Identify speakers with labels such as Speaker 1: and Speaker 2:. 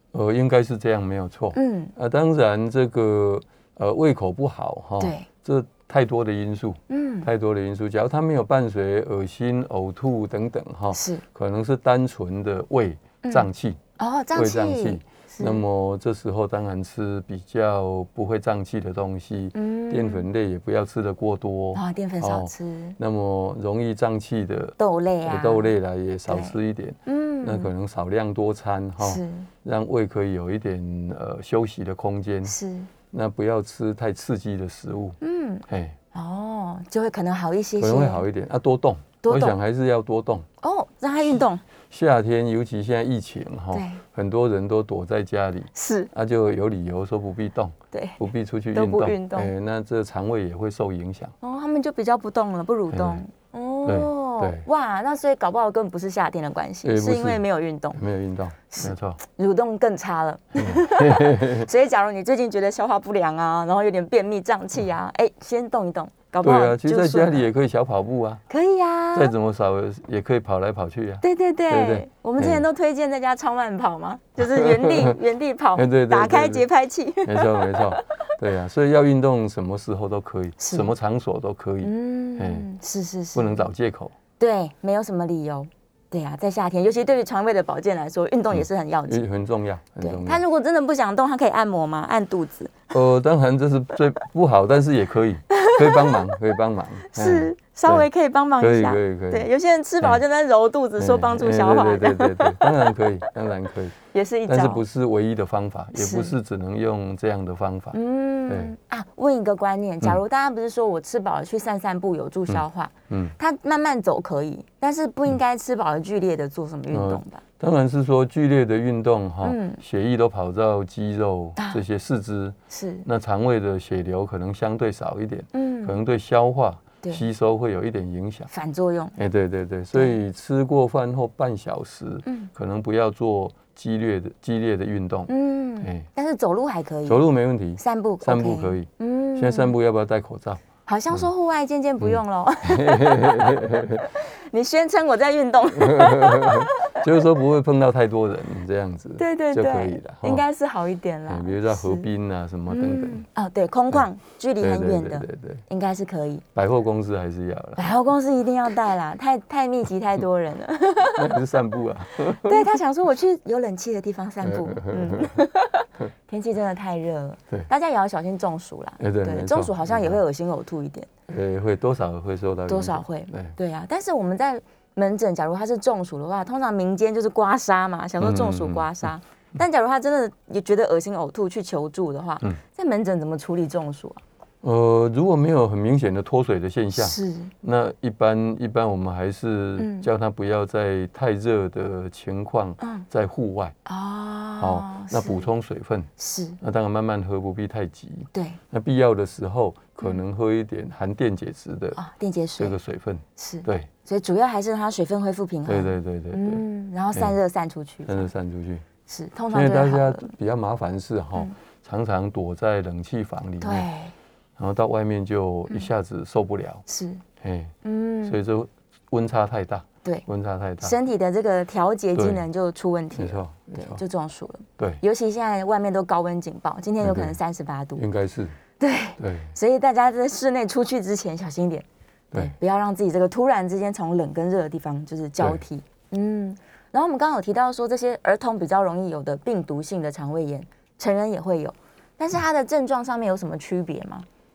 Speaker 1: 呃，应该是这样，没有错。
Speaker 2: 嗯，
Speaker 1: 啊，当然这个呃胃口不好哈，
Speaker 2: 对，
Speaker 1: 这太多的因素，
Speaker 2: 哦嗯，
Speaker 1: 太多的因素。假如它没有伴随恶心、呕吐等等哈，
Speaker 2: 是
Speaker 1: 可能是单纯的胃胀气，
Speaker 2: 哦，胀
Speaker 1: 胃
Speaker 2: 气，
Speaker 1: 胀气。
Speaker 2: 是
Speaker 1: 那么这时候当然吃比较不会胀气的东西，
Speaker 2: 嗯
Speaker 1: 淀粉类也不要吃的过多。
Speaker 2: 啊，淀粉少
Speaker 1: 哦
Speaker 2: 吃，
Speaker 1: 那么容易胀气的
Speaker 2: 豆类啊，
Speaker 1: 豆，类啦，也少
Speaker 2: 对
Speaker 1: 吃一点。
Speaker 2: 嗯，
Speaker 1: 那可能少量多餐哈，
Speaker 2: 是
Speaker 1: 让胃可以有一点呃休息的空间。
Speaker 2: 是，
Speaker 1: 那不要吃太刺激的食物，
Speaker 2: 嗯，
Speaker 1: 哎，
Speaker 2: 哦，就会可能好一些
Speaker 1: 可
Speaker 2: 些，
Speaker 1: 能会好一点。啊，多动，
Speaker 2: 多
Speaker 1: 我
Speaker 2: 动
Speaker 1: 想还是要多动。
Speaker 2: 哦，让他运动，
Speaker 1: 夏天尤其现在疫情哈
Speaker 2: 对，
Speaker 1: 很多人都躲在家里，
Speaker 2: 是
Speaker 1: 啊，就有理由说不必动，
Speaker 2: 对。
Speaker 1: 不必出去
Speaker 2: 都
Speaker 1: 运
Speaker 2: 不
Speaker 1: 动，
Speaker 2: 运动
Speaker 1: 哎，那这肠胃也会受影响。
Speaker 2: 哦，他们就比较不动了，不蠕动。哦
Speaker 1: 对对，
Speaker 2: 哇，那所以搞不好根本不是夏天的关系，
Speaker 1: 也不
Speaker 2: 是因为
Speaker 1: 是
Speaker 2: 没有运 动，
Speaker 1: 没有运动，没有错，
Speaker 2: 蠕动更差了。
Speaker 1: 嗯
Speaker 2: 所以，假如你最近觉得消化不良啊，然后有点便秘、胀气啊，哎，先动一动，搞不
Speaker 1: 嗯对
Speaker 2: 好
Speaker 1: 啊，其实
Speaker 2: 就
Speaker 1: 在
Speaker 2: 顺
Speaker 1: 家里
Speaker 2: 了
Speaker 1: 也可以小跑步啊，
Speaker 2: 可以啊。
Speaker 1: 再怎么少也可以跑来跑去啊。
Speaker 2: 对对
Speaker 1: 对
Speaker 2: 对
Speaker 1: 对，
Speaker 2: 我们之前
Speaker 1: 嗯
Speaker 2: 都推荐在家超慢跑嘛，就是原 地原地跑
Speaker 1: 哎，对对
Speaker 2: 打
Speaker 1: 对哎
Speaker 2: 开
Speaker 1: 对
Speaker 2: 节拍器。
Speaker 1: 没错，没错，对啊，所以要运动，什么时候都可以，
Speaker 2: 是
Speaker 1: 什么场所都可以，
Speaker 2: 嗯
Speaker 1: 哎，
Speaker 2: 是是是，
Speaker 1: 不能找借口。
Speaker 2: 对，没有什么理由。对啊，在夏天，尤其对于肠胃的保健来说，运动也是很要紧。
Speaker 1: 也很重要，很
Speaker 2: 对
Speaker 1: 重
Speaker 2: 他
Speaker 1: 要。
Speaker 2: 如果真的不想动，他可以按摩吗？按肚子
Speaker 1: 呃，当然这是最不好，但是也 可以，可以帮忙，可以帮忙。
Speaker 2: 是稍微可以帮忙
Speaker 1: 可
Speaker 2: 一
Speaker 1: 以
Speaker 2: 下。
Speaker 1: 嗯可以可以
Speaker 2: 对，有些人吃饱
Speaker 1: 哎
Speaker 2: 就在揉肚子，
Speaker 1: 嗯，
Speaker 2: 说帮助消
Speaker 1: 嗯
Speaker 2: 化
Speaker 1: 对
Speaker 2: 的，
Speaker 1: 对对对对，当然可以，当然可以，
Speaker 2: 也是 一
Speaker 1: 但是
Speaker 2: 招
Speaker 1: 不。是唯一的方法，也
Speaker 2: 是
Speaker 1: 不是只能用这样的方法。
Speaker 2: 嗯啊，问一个观念，假如大家不是说我吃饱了去散散步有助消化，
Speaker 1: 嗯，
Speaker 2: 他慢慢走可以，但是不应该吃饱了剧烈的做什么运动吧？
Speaker 1: 当然是说剧烈的运动哈
Speaker 2: 嗯，
Speaker 1: 血液都跑到肌肉
Speaker 2: 啊
Speaker 1: 这些四肢，
Speaker 2: 是，
Speaker 1: 那肠胃的血流可能相对少一点，可
Speaker 2: 嗯，
Speaker 1: 能对消化
Speaker 2: 对
Speaker 1: 吸收会有一点影响。
Speaker 2: 反作用。
Speaker 1: 哎，对对对，所以吃过饭后半小时，
Speaker 2: 嗯
Speaker 1: 可能不要做激烈的激烈的运动。
Speaker 2: 嗯，
Speaker 1: 哎，
Speaker 2: 但是走路还可以，
Speaker 1: 走路没问题，
Speaker 2: 散步
Speaker 1: 散步
Speaker 2: OK
Speaker 1: 可以。嗯
Speaker 2: 嗯
Speaker 1: 现在散步要不要戴口罩？
Speaker 2: 好像说户外渐渐不用喽。
Speaker 1: 嗯
Speaker 2: 你宣称我在运动，
Speaker 1: 就是说不会碰到太多人这样子，
Speaker 2: 对对
Speaker 1: 就
Speaker 2: 对，
Speaker 1: 可以了。
Speaker 2: 应
Speaker 1: 哦
Speaker 2: 该是好一点啦
Speaker 1: 哎。比如在河
Speaker 2: 是
Speaker 1: 滨啊什么等等，
Speaker 2: 哦，对，空旷、距离嗯
Speaker 1: 对
Speaker 2: 很
Speaker 1: 对
Speaker 2: 远
Speaker 1: 对
Speaker 2: 的，
Speaker 1: 对对，
Speaker 2: 应该是可以。
Speaker 1: 百货公司还是要 了，
Speaker 2: 百货公司一定要带 啦，太太密集太多人了。
Speaker 1: 那也是散步啊。
Speaker 2: 对他想说，我去有冷气的地方散 步。嗯，天气真的太热了
Speaker 1: 对，
Speaker 2: 大家也要小心中暑啦。
Speaker 1: 哎对没错
Speaker 2: 中暑好像也会恶心呕吐一点，
Speaker 1: 呃，会多少会受到影响哎
Speaker 2: 多少会
Speaker 1: 对。。
Speaker 2: 对啊，但是我们在门诊，假如他是中暑的话，通常民间就是刮痧嘛，想说中暑
Speaker 1: 嗯嗯嗯嗯
Speaker 2: 刮痧。但假如他真的也觉得恶心呕吐去求助的话，在门诊怎么处理中暑啊？
Speaker 1: 呃，如果没有很明显的脱水的现象，
Speaker 2: 是
Speaker 1: 那一般一般我们还
Speaker 2: 嗯
Speaker 1: 是叫他不要在太热的情况，在户外
Speaker 2: 啊，
Speaker 1: 嗯哦，那
Speaker 2: 哦是
Speaker 1: 补充水分，
Speaker 2: 是，
Speaker 1: 那当然慢慢喝，不必太急。
Speaker 2: 对
Speaker 1: 那必要的时候可能喝一点含电解质的
Speaker 2: 啊，电解
Speaker 1: 这
Speaker 2: 水
Speaker 1: 个水分，
Speaker 2: 是，
Speaker 1: 对
Speaker 2: 所以主要还是让它水分恢复平衡。
Speaker 1: 对对对对对，
Speaker 2: 嗯，然后散热散出去，
Speaker 1: 真的散出去。
Speaker 2: 是通
Speaker 1: 现
Speaker 2: 常
Speaker 1: 在
Speaker 2: 就会
Speaker 1: 大
Speaker 2: 好
Speaker 1: 家
Speaker 2: 了。
Speaker 1: 比较麻烦是哈，常常躲在冷气房里面，
Speaker 2: 嗯对，
Speaker 1: 然后到外面就一下子受不了，
Speaker 2: 是，
Speaker 1: 哎，所
Speaker 2: 嗯，
Speaker 1: 以这温差太大，
Speaker 2: 对，
Speaker 1: 温差太大，
Speaker 2: 身体的这个调节机
Speaker 1: 对
Speaker 2: 能就出问题
Speaker 1: 没
Speaker 2: 了，
Speaker 1: 错没
Speaker 2: 对，
Speaker 1: 错，
Speaker 2: 就中暑了。
Speaker 1: 对，
Speaker 2: 尤其现在外面都高温警报，今天有可能
Speaker 1: 嗯
Speaker 2: 三十八度，
Speaker 1: 应该是
Speaker 2: 对，
Speaker 1: 对
Speaker 2: 所以大家在室内出去之前小心一点，
Speaker 1: 对
Speaker 2: 不要让自己这个突然之间从冷跟热的地方就是交替。嗯，然后我们刚刚有提到说，这些儿童比较容易有的病毒性的肠胃炎，成人也会有，但是它的症状上面有什么区别吗？